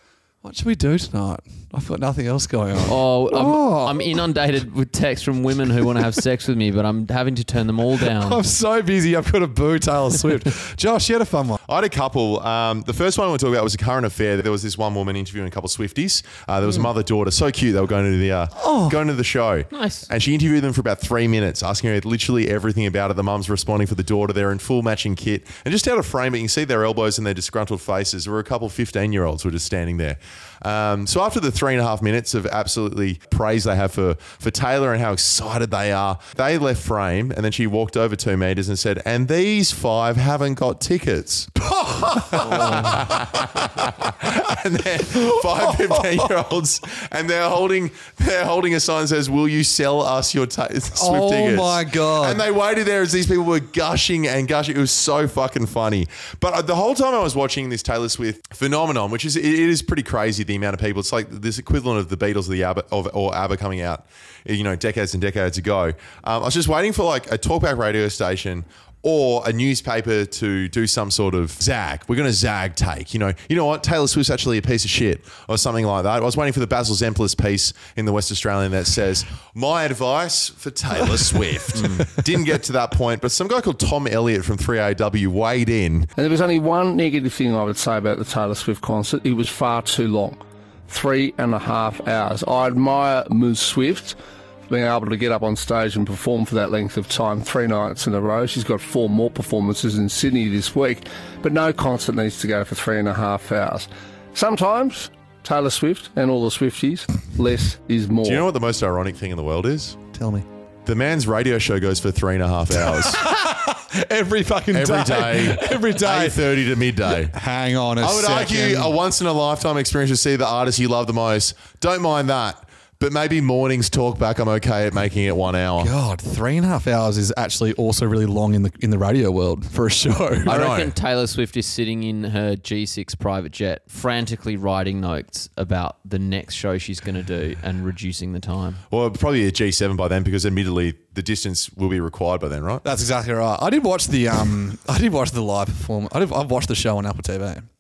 what should we do tonight? I've got nothing else going on. Oh, I'm, Oh. I'm inundated with texts from women who want to have sex with me, but I'm having to turn them all down. I'm so busy. I've got to boo Taylor Swift. Josh, you had a fun one. I had a couple. Um, the first one I want to talk about was a current affair. There was this one woman interviewing a couple Swifties. Uh, there was Hmm. mother daughter, so cute. They were going to the uh, Oh. going to the show. Nice. And she interviewed them for about three minutes, asking her literally everything about it. The mum's responding for the daughter. They're in full matching kit and just out of frame, but you can see their elbows and their disgruntled faces. There were a couple 15 year olds who were just standing there. Um, so after the three and a half minutes of absolutely praise they have for, for Taylor and how excited they are, they left frame and then she walked over two meters and said, And these five haven't got tickets. and they're five 15 year olds and they're holding they're holding a sign that says will you sell us your ta swift Oh tickets my God. and they waited there as these people were gushing and gushing it was so fucking funny but uh, the whole time i was watching this taylor swift phenomenon which is it it is pretty crazy the amount of people it's like this equivalent of the beatles or the abba of, or abba coming out you know decades and decades ago um, i was just waiting for like a talkback radio station or a newspaper to do some sort of zag. We're going to zag take. You know, you know what? Taylor Swift's actually a piece of shit or something like that. I was waiting for the Basil Zemplis piece in the West Australian that says, My advice for Taylor Swift. Hmm. Didn't get to that point, but some guy called Tom Elliott from 3AW weighed in. And there was only one negative thing I would say about the Taylor Swift concert. It was far too long. Three and a half hours. I admire Ms. Swift for being able to get up on stage and perform for that length of time, three nights in a row. She's got four more performances in Sydney this week, but no concert needs to go for three and a half hours. Sometimes, Taylor Swift and all the Swifties, less is more. Do you know what the most ironic thing in the world is? Tell me. The man's radio show goes for three and a half hours Every fucking every day. day, Every day. 8.30 to midday. Hang on a I would second. argue a once in a lifetime experience to see the artist you love the most. Don't mind that. But maybe mornings talk back, I'm okay at making it one hour. God, three and a half hours is actually also really long in the in the radio world for a show. I reckon Taylor Swift is sitting in her G6 private jet, frantically writing notes about the next show she's going to do and reducing the time. Well, probably a G7 by then because admittedly the distance will be required by then, right? That's exactly right. I did watch the um, I did watch the live performance. I did, I've watched the show on Apple TV.